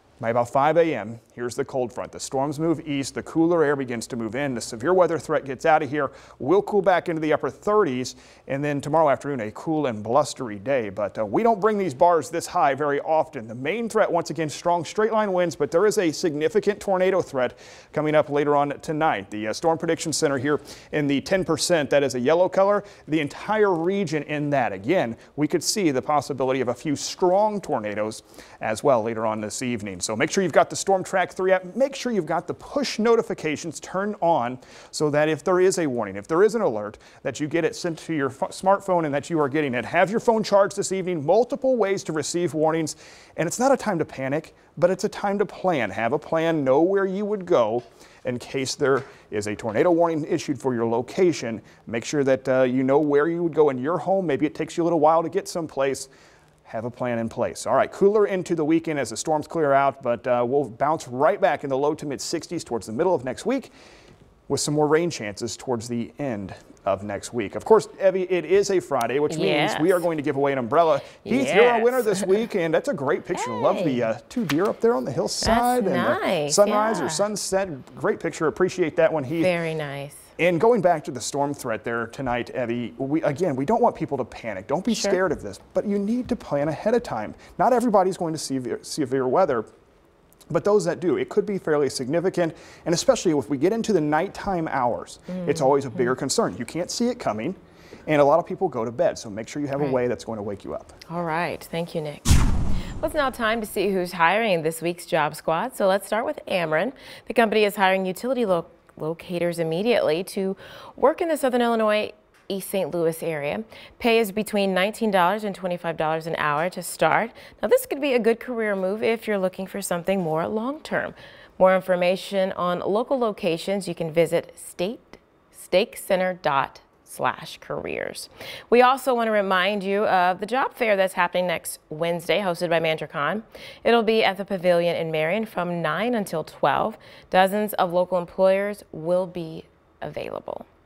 By about 5 a.m., here's the cold front. The storms move east, the cooler air begins to move in, the severe weather threat gets out of here. We'll cool back into the upper 30s, and then tomorrow afternoon, a cool and blustery day. But uh, we don't bring these bars this high very often. The main threat, once again, strong straight line winds, but there is a significant tornado threat coming up later on tonight. The uh, Storm Prediction Center here in the 10%, that is a yellow color, the entire region in that. Again, we could see the possibility of a few strong tornadoes as well later on this evening. So make sure you've got the Storm Track 3 app. Make sure you've got the push notifications turned on so that if there is a warning, if there is an alert, that you get it sent to your smartphone and that you are getting it. Have your phone charged this evening. Multiple ways to receive warnings. And it's not a time to panic, but it's a time to plan. Have a plan, know where you would go in case there is a tornado warning issued for your location. Make sure that uh, you know where you would go in your home. Maybe it takes you a little while to get someplace have a plan in place. All right, cooler into the weekend as the storms clear out, but uh, we'll bounce right back in the low to mid 60s towards the middle of next week with some more rain chances towards the end of next week. Of course, Evie, it is a Friday, which yes. means we are going to give away an umbrella. Heath, yes. you're our winner this week, and that's a great picture. Hey. Love the uh, two deer up there on the hillside that's and nice. sunrise yeah. or sunset. Great picture. Appreciate that one, Heath. Very nice. And going back to the storm threat there tonight, Evie, we, again, we don't want people to panic. Don't be sure. scared of this, but you need to plan ahead of time. Not everybody's going to see severe, severe weather, but those that do, it could be fairly significant. And especially if we get into the nighttime hours, mm-hmm. it's always a bigger mm-hmm. concern. You can't see it coming, and a lot of people go to bed. So make sure you have right. a way that's going to wake you up. All right. Thank you, Nick. Well, it's now time to see who's hiring this week's job squad. So let's start with Ameren. The company is hiring utility lo locators immediately to work in the Southern Illinois East St. Louis area. Pay is between $19 and $25 an hour to start. Now this could be a good career move if you're looking for something more long-term. More information on local locations you can visit statestakecenter.com slash careers. We also want to remind you of the job fair that's happening next Wednesday, hosted by Man-Tra-Con. It'll be at the Pavilion in Marion from 9 until 12. Dozens of local employers will be available.